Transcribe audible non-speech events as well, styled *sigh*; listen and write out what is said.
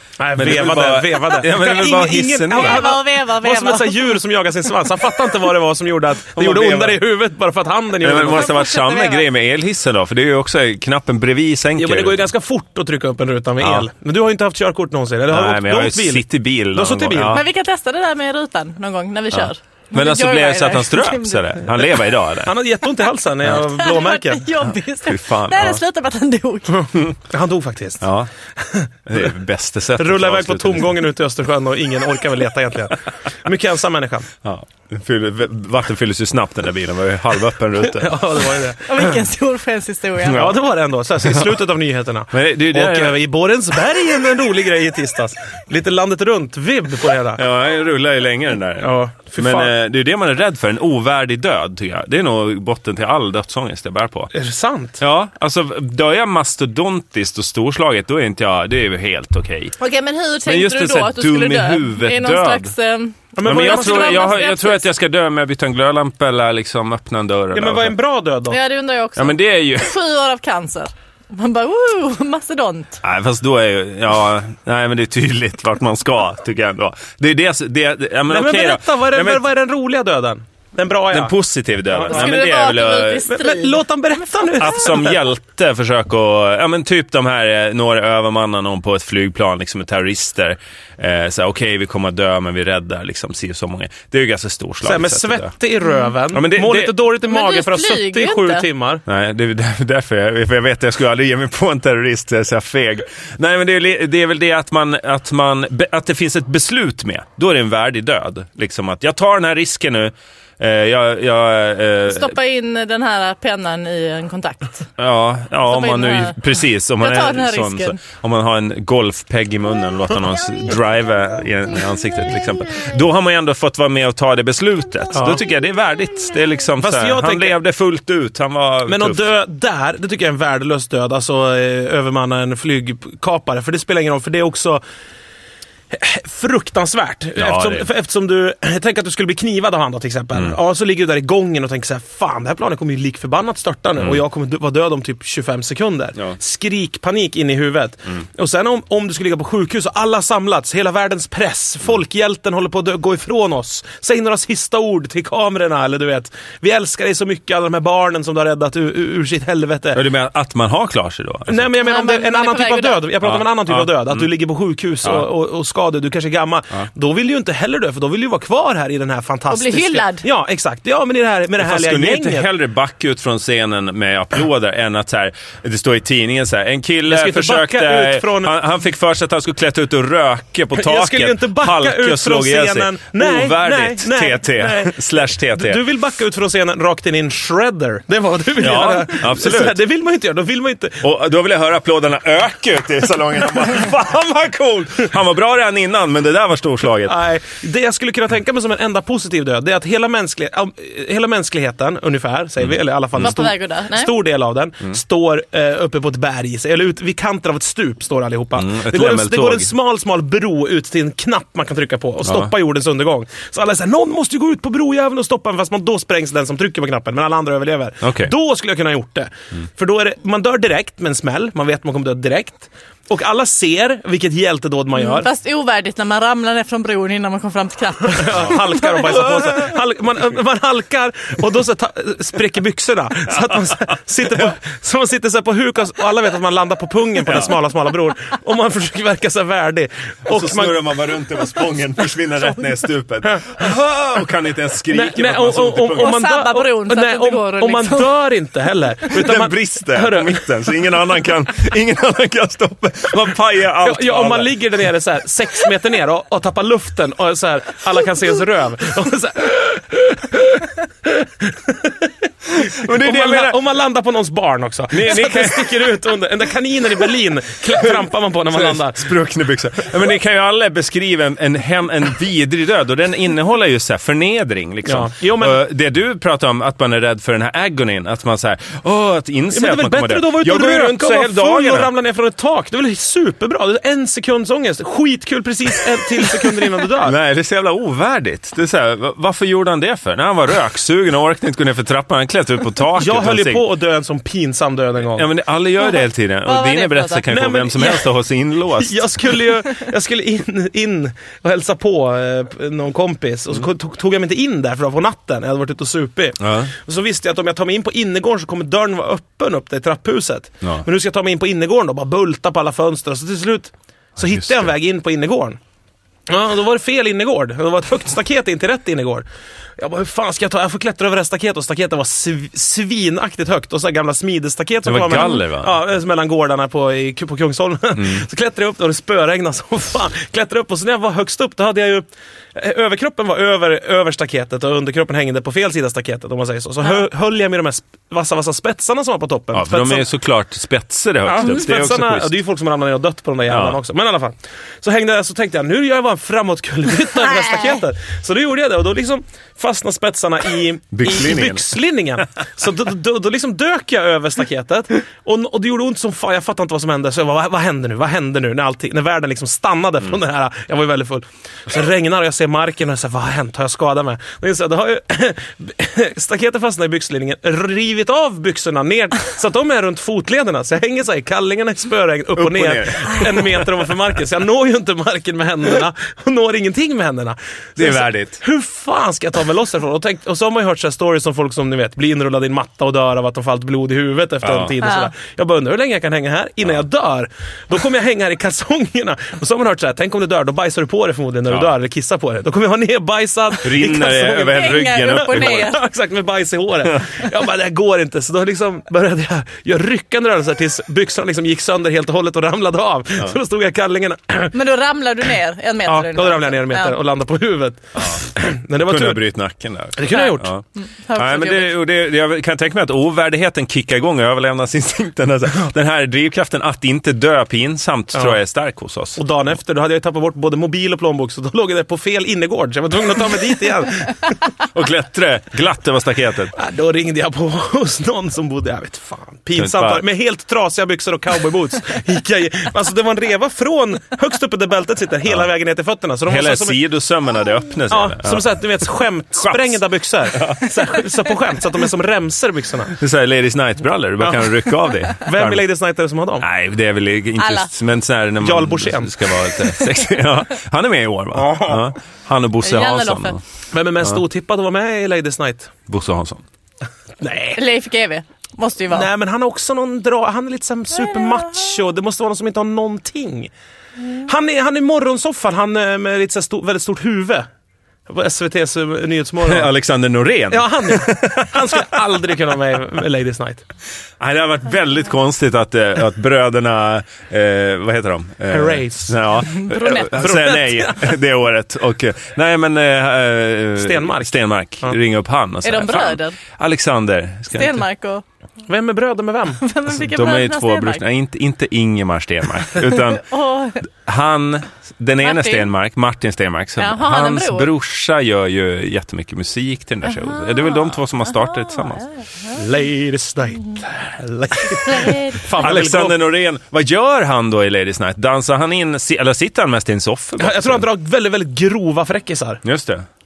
Nej, Men det är väl vevade, bara- vevade. Ja, men det är väl bara Ingen- ingen- hissen ner. han- han- Veva och veva och var som veva. ett så här djur som jagar sin svans. Han fattade inte vad det var som gjorde att det man gjorde ondare vevar. i huvudet bara för att handen Nej, gjorde men det något. måste ha varit Fortsätter samma leva. grej med elhissen då, för det är ju också knappen bredvid sänker. Jo, men det går ju ganska fort att trycka upp en ruta med Ja. el. Men du har ju inte haft körkort någonsin, eller har du Nej, åkt- du men jag har ju åkt bil? suttit i bil. Du har suttit i bil. Men vi kan testa det där med rutan någon gång när vi kör. Men alltså blev det så att han ströps *laughs* ströps eller? Han lever idag eller? Han hade jätteont i halsen när jag *laughs* Det hade varit blåmärken. en jobbig Fy historia. fan, Nej, ja. det slutade med att han *laughs* dog. Han dog faktiskt. Ja. Det är bästa sättet. Rulla att iväg på avsluta. tomgången ute i Östersjön och ingen orkar väl leta egentligen. Mycket ensam *laughs* människa. Ja. Den fyller- v- Vatten fylldes ju snabbt den där bilen, det var ju halvöppen ruta. *laughs* Ja, det var ju det. Och vilken solskenshistoria. Ja, det var det ändå. Så här, så I slutet av nyheterna. Men det- det är det- och eh, i Borensberg en rolig grej i tisdags. Lite landet runt-vibb på det hela. Ja, den rullar ju länge den där. Ja, fy men eh, fan. det är ju det man är rädd för, en ovärdig död tycker jag. Det är nog botten till all dödsångest jag bär på. Är det sant? Ja, alltså dör jag mastodontiskt och storslaget, då är inte jag, det är ju helt okej. Okej, men hur tänkte just du en då sån här att du skulle dum i dö? huvudet är någon död. slags... ehm, Ja, Men, vad är- jag, vad tror, ska man jag, har- säga jag tror att precis? jag ska dö med att byta en glödlampa eller liksom öppna en dörr. Ja, eller men vad är en bra död då? Ja, det undrar jag också. Ja, men det är ju... *laughs* Sju år av cancer. Man bara woo, mastodont. Nej, fast då är ju... Ja, nej, men det är tydligt vart man ska, tycker jag ändå. Det är det... det ja, men Nej, men okej då. berätta, vad är, den, Nej, men- vad är den roliga döden? Den bra ja. Den positiva döden. Ja, Nej, skulle men det det vara är väl att de att, utvisar- men, men, låt dem berätta nu! att som hjälte försöka att, ja men typ de här, eh, några övermannar någon på ett flygplan, liksom med terrorister. Eh, så här, Okej, vi kommer att dö, men vi räddar liksom si och så många. Det är ju ganska Så här, storslaget. med sätt att dö. svett i röven, Ja, men det- mår det- lite dåligt i Men magen du för att ha suttit flyger i ju sju inte. timmar. Nej, det är *laughs* där- därför jag, för jag vet att jag skulle aldrig ge mig på en terrorist, jag är så här feg. Nej, men det är, li- det är väl det att, man, att, man, be- att det finns ett beslut med. Då är det en värdig död. Liksom att jag tar den här risken nu. Eh, jag, jag, eh, Stoppa in den här pennan i *laughs* en kontakt. ja, ja om in man den nu, här. precis. Om man, Jag tar den är här sån, så, risken. om man har en golfpeg i munnen och låter någon s- driva i, i ansiktet till exempel. Då har man ju ändå fått vara med och ta det beslutet. Då tycker jag det är värdigt. Det är liksom Fast så här, jag han tänker- levde fullt ut. Han var Men tuff. att dö där, det tycker jag är en värdelös död. Alltså eh, övermanna en flygkapare. För det spelar ingen roll, för det är också fruktansvärt. eftersom, det Mm. är- för, eftersom du, *clears throat* tänk att du skulle bli knivad av han då till exempel. Ja, så ligger du där i gången och tänker så här, fan det här planet kommer ju lik förbannat störta nu och jag kommer dö- vara död om typ 25 sekunder. Mm. Ja. Skrikpanik in i huvudet. Och sen om, om du skulle ligga på sjukhus och alla samlats, hela världens press, folkhjälten håller på att dö, gå ifrån oss. Säg några sista ord till kamerorna eller du vet, vi älskar dig så mycket, alla de här barnen som du har räddat ur, ur sitt helvete. Ja, Du menar att man har klart sig då? Alltså. Nej men jag menar om det Nej, är men en man är annan på typ av väg att död. Jag pratar om en Ja. annan typ Ja. Mm. av död. Att du ligger på sjukhus Ja. och, och, och skadad, du kanske är gammal. Då vill du ju inte heller dö, för då vill du vara kvar här i den här fantastiska... hyllad. Ja, exakt. Ja, men i det här, med det Fast härliga skulle ni gänget. inte hellre backa ut från scenen med applåder än att så här, det står i tidningen så här, en Jag ska kille inte backa försökte, ut från- han, han fick för sig att han skulle klättra ut och röka på taket, Jag skulle ju inte backa halka ut och slog från ihjäl sig. scenen. Nej, Ovärdigt nej, nej, TT, nej. slash TT. Du vill backa ut från scenen rakt in i en shredder. Det var vad du vill Ja, göra. absolut. Så här, det vill man ju inte göra. Då vill man ju inte... Och då vill jag höra applåderna öka ute i salongen. Han bara, *laughs* Fan vad coolt! Han var bra redan innan, men det där var storslaget. Nej, det jag skulle kunna tänka mig som en enda positiv död, det är att hela, mänsklig, äh, hela mänskligheten, ungefär, säger vi, eller i alla fall en Mm. Var på stor, väg att dö. Nej. Mm. stor del av den, står eh, uppe på ett berg, eller ut, vid kanten av ett stup står allihopa. Mm, ett det, går en, det lämmeltåg. går en smal, smal bro ut till en knapp man kan trycka på och stoppa jordens undergång. Så alla säger någon måste ju gå ut på brojäveln och stoppa den, fast man, då sprängs den som trycker på knappen, men alla andra överlever. Okej. Då skulle jag kunna ha gjort det. Mm. För då är det, man dör direkt med en smäll, man vet man kommer dö direkt. Och alla ser vilket hjältedåd man gör. Fast ovärdigt när man ramlar ner från bron innan man kom fram *laughs* till knappen. halkar och bajsar på sig. Halk, man, man halkar och då så ta, spräcker byxorna. Så att man så här sitter på, så man sitter så här på huk och och alla vet att man landar på pungen på den smala, smala bron. Och man försöker verka så här värdig. Och Så man, snurrar man bara runt över spången, försvinner rätt ner *laughs* i stupet. Och kan inte ens skrika Nej, för nej, att man har så ont i pungen. om man Och sabba dör- bron så att nej, det inte om- går att om man liksom- dör inte *laughs* heller. Utan Den man- brister Hörru, på mitten, så ingen annan kan, ingen annan kan stoppa. Man pajar Ja, allt. ja, för om man alla. ligger där nere så här, sex meter ner och, och tappar luften och så här, alla kan se ens *laughs* röv. Och så här, Men det är om, det man, jag la- menar. om man landar på någons barn också. Ni- så ni att den kan- sticker ut under. Den där kaninen i Berlin kla- *laughs* trampar man på när man landar. Spruckna byxor. Ja, men ni kan ju alla beskriva en, en, hem, en vidrig död och den innehåller ju så här förnedring. Liksom. Ja. Jo, men- Och det du pratar om, att man är rädd för den här agonyn, att man säger åh, att Ja, inse men att det är man väl bättre kommer då att vara ute Jag och går ju röka runt och så vara hela full och dagarna. ramla ner från ett tak. Det är väl superbra? Det är en sekunds ångest. Skitkul precis en till sekunder innan du dör. Nej, det är så jävla ovärdigt. Det är så här, va- varför gjorde han det för? När han var röksugen och orkade inte gå ner för trappan, han klättrade upp på taket. Jag och höll ju sig- på att dö en sån pinsam död en gång. Ja, men alla gör det hela tiden. Vad Och var det dina för berättelser något? kan ju Nej, få men- vem som helst att ha *laughs* sig inlåst. Jag skulle ju jag skulle in, in och hälsa på eh, någon kompis och så tog, tog jag mig inte in där för det var på natten. Jag hade varit ute och supit. Mm. Ja. Och så visste jag att om jag tar mig in på innergården så kommer dörren vara öppen upp där i trapphuset. Ja. Men nu ska jag ta mig in på innergården då, bara bulta på alla fönster. Så till slut så just hittade jag en det. väg in på innergården. Ja, och då var det fel innergård. Det var ett högt staket in till rätt innergård. Jag bara, hur fan ska jag ta? Jag får klättra över det här staketet och staketet var sv- svinaktigt högt. Och så här gamla smidestaket som Det var mellan- galler, va? Ja, Ja, eh, mellan gårdarna på, i, på Kungsholmen. Mm. *laughs* Så klättrade jag upp och det spöregnade som fan. Klättrade upp och så när jag var högst upp då hade jag ju eh, Överkroppen var över, över staketet och underkroppen hängde på fel sida staketet om man säger så. Så hö, höll jag med de här sp- vassa, vassa spetsarna som var på toppen. Ja, för de är Spetsarna- ju såklart spetsade högst Ja, upp. Det är också spetsarna, ja, schysst. det är ju folk som ramlar ner och dött på de där jävlarna Ja. också. Men i alla fall. Så hängde jag, så tänkte jag nu gör jag bara en framåtkullerbytta *laughs* över det här staketet. Så då gjorde jag det och då liksom fastnade spetsarna i, i- i Byxlinningen. byxlinningen. Så då, då, då liksom dök jag över staketet och, och det gjorde ont som fan. Jag fattade inte vad som hände. Så jag bara, vad, vad händer nu? Vad händer nu? När, allting, när världen liksom stannade från det här. Jag var ju väldigt full. Så regnar och jag ser marken och jag säger, vad har hänt? Har jag skadat mig? Då inser jag, då har ju *clears throat* staketet fastnat i byxlinningen, rivit av byxorna ner så att de är runt fotlederna. Så jag hänger så här i kallingarna i spöregn upp, och ner, ner. en meter ovanför marken. Så jag når ju inte marken med händerna. och når ingenting med händerna. Det är Så- värdigt. Hur fan ska jag ta mig loss härifrån? Och, tänk, och så har man ju hört så här stories om folk som ni vet blir inrullade i en matta och dör av att de får allt blod i huvudet efter Ja. en tid. Och Ja. sådär. Jag bara undrar hur länge jag kan hänga här innan jag dör. Då kommer jag hänga här i kalsongerna. Och så har man hört så här, tänk om du dör, då bajsar du på dig förmodligen när Ja. du dör eller kissar på dig. Då kommer jag vara nerbajsad i Rinner kalsongerna. över hela Pengar ryggen upp och upp i ner. håret. *laughs* Ja, exakt, med bajs i håret. Jag bara, det här går inte. Så då liksom började jag göra ryckande rörelser tills byxorna liksom gick sönder helt och hållet och ramlade av. Så då stod jag i kallingarna. Men då ramlar du ner en meter Ja, då ungefär. ramlade jag ner en meter Ja. och landade på huvudet. Men det var Kunde ha tur. brutit nacken där. Det Mm. kunde jag ha gjort. Ja. Har också Nej, men jobbigt. det, och det, jag kan tänka mig att ovärdigheten kickar igång och överlevnadsinstinkten. Alltså. Den här drivkraften att inte dö pinsamt tror jag är stark hos oss. Och dagen efter, då hade jag tappat bort både mobil och plånbok, så då låg jag där på fel innergård. Så jag var tvungen att ta mig dit *laughs* igen. Och klättra glatt över staketet. Ja, Då ringde jag på *laughs* hos någon som bodde, jag vet fan, pinsamt Tänk var bara- det. Med helt trasiga byxor och cowboyboots gick jag i. Alltså det var en reva från högst uppe där bältet sitter, hela vägen ner till fötterna. Så de var så Hela här som en- sidosömmarna, det öppnas. Ja, eller? som så att du vet skämtsprängda byxor. Så, här, så på skämt, så att de är som remsor byxorna. Det är såhär Ladies Night-brallor, du bara kan rycka av dig. Vem i Ladies Night är det som har dem? Nej, det är väl inte Alla. just... Men så här när man Jarl Borssén. ska vara lite *laughs* sexig. Ja, han är med i år va? Ja. Ja. Han och Bosse Janne Hansson. Loffe. Vem är mest otippad att vara med i Ladies Night? Bosse Hansson. Nej. Leif GW måste ju vara. Nej, men han har också någon dra... Han är lite som supermacho. Det måste vara någon som inte har någonting. Han är, han är morgonsoffan, han eh, med lite så här stor, väldigt stort huvud. På SVT's eh, *laughs* Nyhetsmorgon. Alexander Norén. Ja, han Han skulle aldrig kunna vara med i Ladies Night. Nej, det har varit väldigt konstigt att, eh, att bröderna, eh, vad heter de? Eh, Herreys. *laughs* Ja, Eh, Bronett. säger nej det året. Och, eh, nej, men... eh, Eh, Stenmark. Stenmark. Ja. Ringa upp han och Är säga, de "Fan, bröder?" Alexander. ska jag inte- Alltså, Stenmark och... *laughs* Vem är bröder med *laughs* vem? Vem fick De är ju bröderna två Stenmark? bröder. Nej, inte, inte Ingemar Stenmark. *laughs* Utan *laughs* Och, han, den ene Martin. Stenmark, Martin Stenmark, som, Ja, har han en hans bror? brorsa gör ju jättemycket musik till den där showen. Det är väl de två som har startat tillsammans. Ladies Night. Fan, vad Alexander Norén, vad gör han då i Ladies Night? Dansar han in, si- eller sitter han mest i en soffa? Ja, Jag tror han drar väldigt, väldigt grova fräckisar. Just det.